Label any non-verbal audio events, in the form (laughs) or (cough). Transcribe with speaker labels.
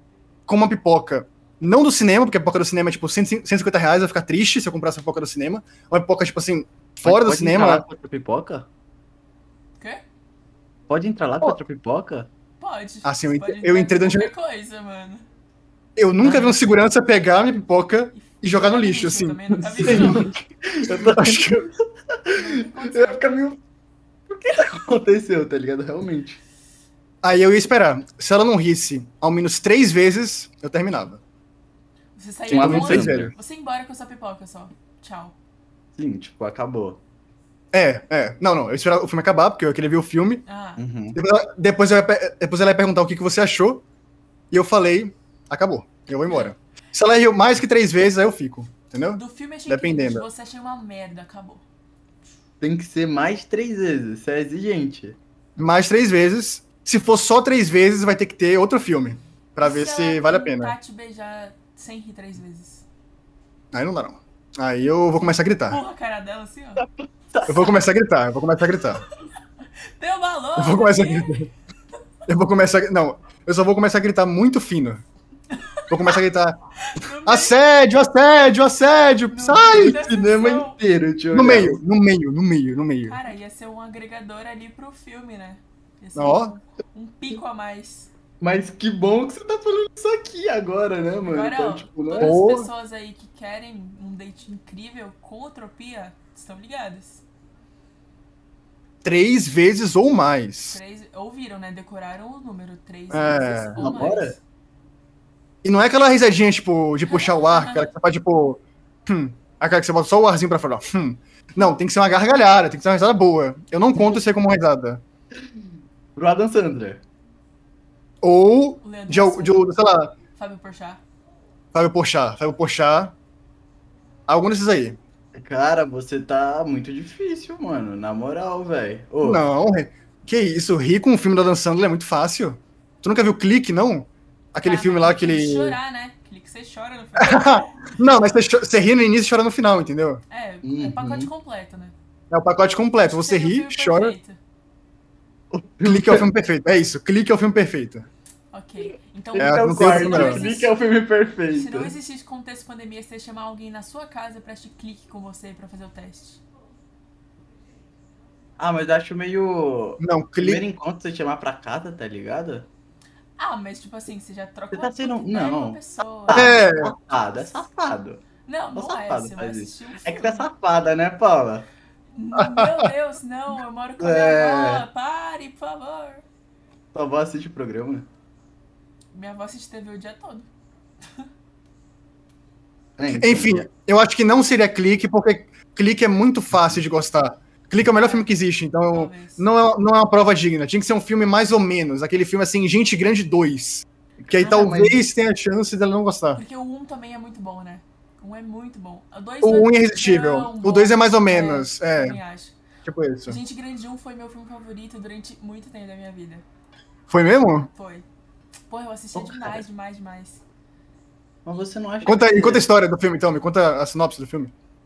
Speaker 1: com uma pipoca. Não do cinema, porque a pipoca do cinema é tipo 100, 150 reais, eu ia ficar triste se eu comprasse a pipoca do cinema. Uma pipoca, tipo assim, fora do
Speaker 2: Pode
Speaker 1: cinema.
Speaker 2: entrar lá pra outra pipoca?
Speaker 3: Quê?
Speaker 2: Pode entrar lá pra
Speaker 1: Pô.
Speaker 2: outra pipoca?
Speaker 3: Pode.
Speaker 1: Assim, eu
Speaker 3: Você
Speaker 1: entre-
Speaker 3: pode
Speaker 1: eu um-
Speaker 3: entrar
Speaker 1: entrei
Speaker 3: com
Speaker 1: durante-
Speaker 3: qualquer coisa, mano.
Speaker 1: Eu nunca vi um segurança pegar a
Speaker 3: (laughs)
Speaker 1: minha pipoca e jogar no lixo, assim.
Speaker 3: Também nunca
Speaker 1: (laughs)
Speaker 3: vi, não.
Speaker 2: Eu tô-
Speaker 1: Acho que eu, eu ia ficar meio.
Speaker 2: Aconteceu, tá ligado? Realmente.
Speaker 1: Aí eu ia esperar. Se ela não risse ao menos três vezes, eu terminava.
Speaker 3: Você saiu
Speaker 2: Sim,
Speaker 3: do
Speaker 2: todo mundo
Speaker 3: ônibus,
Speaker 2: fez, velho.
Speaker 3: Você ia embora com essa pipoca só. Tchau.
Speaker 2: Sim, tipo, acabou.
Speaker 1: É, é. Não, não. Eu esperava o filme acabar, porque eu queria ver o filme.
Speaker 3: Ah,
Speaker 2: Uhum.
Speaker 1: Depois ela, depois ela ia pe- depois ela ia perguntar o que, que você achou. E eu falei, acabou. Eu vou embora. Se ela riu mais que três vezes, aí eu fico. Entendeu?
Speaker 3: do filme achei
Speaker 1: Dependendo.
Speaker 3: cringe, você achei uma merda, acabou.
Speaker 2: Tem que ser mais três vezes, isso é exigente.
Speaker 1: Mais três vezes. Se for só três vezes, vai ter que ter outro filme. Pra ver se
Speaker 3: ela
Speaker 1: vale a
Speaker 3: tentar
Speaker 1: pena.
Speaker 3: te beijar sem rir três vezes.
Speaker 1: Aí não dá, não. Aí eu vou começar a gritar.
Speaker 3: Porra a cara dela assim, ó.
Speaker 1: Eu vou começar a gritar, eu vou começar a gritar.
Speaker 3: Deu valor! né?
Speaker 1: Eu vou começar a
Speaker 3: aqui.
Speaker 1: gritar. Eu vou começar a... Não, eu só vou começar a gritar muito fino. Vou começar a gritar,
Speaker 3: No meio-
Speaker 1: Assim. assédio, assédio, assédio,
Speaker 3: no
Speaker 1: sai!
Speaker 3: meio da
Speaker 2: Cinema
Speaker 3: sessão.
Speaker 2: inteiro, tio.
Speaker 1: No meio, no meio, no meio, no meio.
Speaker 3: Cara, ia ser um agregador ali pro filme, né? Ia ser
Speaker 1: Ó.
Speaker 3: um, um pico a mais.
Speaker 2: Mas que bom que você tá falando isso aqui agora, né, mano?
Speaker 3: Agora, é ó,
Speaker 2: então, tipo, né?
Speaker 3: todas
Speaker 1: Porra.
Speaker 3: as pessoas aí que querem um date incrível com utopia estão ligadas.
Speaker 1: Três vezes ou mais.
Speaker 3: Três, ouviram, né? Decoraram o número três
Speaker 1: É,
Speaker 3: vezes ou
Speaker 2: agora?
Speaker 3: mais.
Speaker 1: E não é aquela risadinha, tipo, de puxar o ar, aquela que você faz, tipo. Hum, aquela que você bota só o arzinho pra fora. ó, Hum. Não, tem que ser uma gargalhada, tem que ser uma risada boa. Eu não conto isso aí como risada.
Speaker 2: Pro Adam Sandler.
Speaker 1: Ou
Speaker 3: O Leandro
Speaker 1: de, al- de sei lá,
Speaker 3: Fábio Porchat.
Speaker 1: Fábio Porchat, Fábio Porchat. Algum desses aí.
Speaker 2: Cara, você tá muito difícil, mano. Na moral, velho. Ô,
Speaker 1: Não, re- que isso, rir com o filme da Dan Sandler é muito fácil. Tu nunca viu Clique, não? Aquele
Speaker 3: Ah,
Speaker 1: filme
Speaker 3: mas
Speaker 1: lá,
Speaker 3: tem que
Speaker 1: aquele...
Speaker 3: chorar, né? Aquele que você chora no
Speaker 1: (laughs)
Speaker 3: filme.
Speaker 1: não, mas você, cho- você ri no início e chora no final, entendeu?
Speaker 3: É, é
Speaker 2: Uhum.
Speaker 3: pacote completo, né?
Speaker 1: É o pacote completo. Você
Speaker 3: Seria o
Speaker 1: ri,
Speaker 3: filme
Speaker 1: chora,
Speaker 3: perfeito.
Speaker 1: Clique é o filme perfeito. É isso, Clique é o filme perfeito.
Speaker 3: Ok. Então,
Speaker 2: Clique
Speaker 1: É,
Speaker 2: é
Speaker 1: não
Speaker 2: o
Speaker 1: tem
Speaker 2: quarto,
Speaker 1: filme
Speaker 2: mano.
Speaker 1: não.
Speaker 2: Clique é o filme perfeito.
Speaker 3: se não existisse contexto pandemia, você ia chamar alguém na sua casa pra te clique com você pra fazer o teste.
Speaker 2: Ah, mas acho meio.
Speaker 1: Não, Clique...
Speaker 2: Primeiro encontro você chamar pra casa, tá ligado?
Speaker 3: Ah, mas tipo assim, você já troca
Speaker 2: Você tá
Speaker 3: uma-
Speaker 2: sendo-
Speaker 3: uma ideia com
Speaker 2: não.
Speaker 3: uma pessoa.
Speaker 1: É,
Speaker 2: Safado, Ah, é safado.
Speaker 3: Não,
Speaker 2: Tô
Speaker 3: não é.
Speaker 2: safado,
Speaker 3: Você vai
Speaker 2: faz
Speaker 3: assistir um filme.
Speaker 2: É que tá safada, né, Paula?
Speaker 3: Meu Deus, não, eu moro com a
Speaker 2: É.
Speaker 3: minha avó. Pare, por favor.
Speaker 2: Tua avó assiste o programa.
Speaker 3: Minha avó assiste TV o dia todo.
Speaker 2: É, então.
Speaker 1: Enfim, eu acho que não seria clique, porque clique é muito fácil de gostar. Clique é o melhor filme que existe, então
Speaker 3: Talvez.
Speaker 1: não é, não é uma prova digna. Tinha que ser um filme mais ou menos, aquele filme assim, Gente Grande 2. Que aí
Speaker 3: Ah,
Speaker 1: talvez tenha a chance dela não gostar.
Speaker 3: Porque o 1 também é muito bom, né? O 1 é muito bom. O 2
Speaker 1: O 1 é irresistível. O 2 é mais ou menos. É,
Speaker 3: Também acho.
Speaker 1: tipo isso.
Speaker 3: Gente Grande 1 foi meu filme favorito durante muito tempo da minha vida.
Speaker 1: Foi mesmo?
Speaker 3: Foi. Porra, eu assisti
Speaker 2: Ô,
Speaker 3: demais,
Speaker 2: cara.
Speaker 3: demais, demais.
Speaker 2: Mas você não acha
Speaker 1: Conta,
Speaker 2: que.
Speaker 1: aí, conta a história do filme, então. Me conta a sinopse do filme.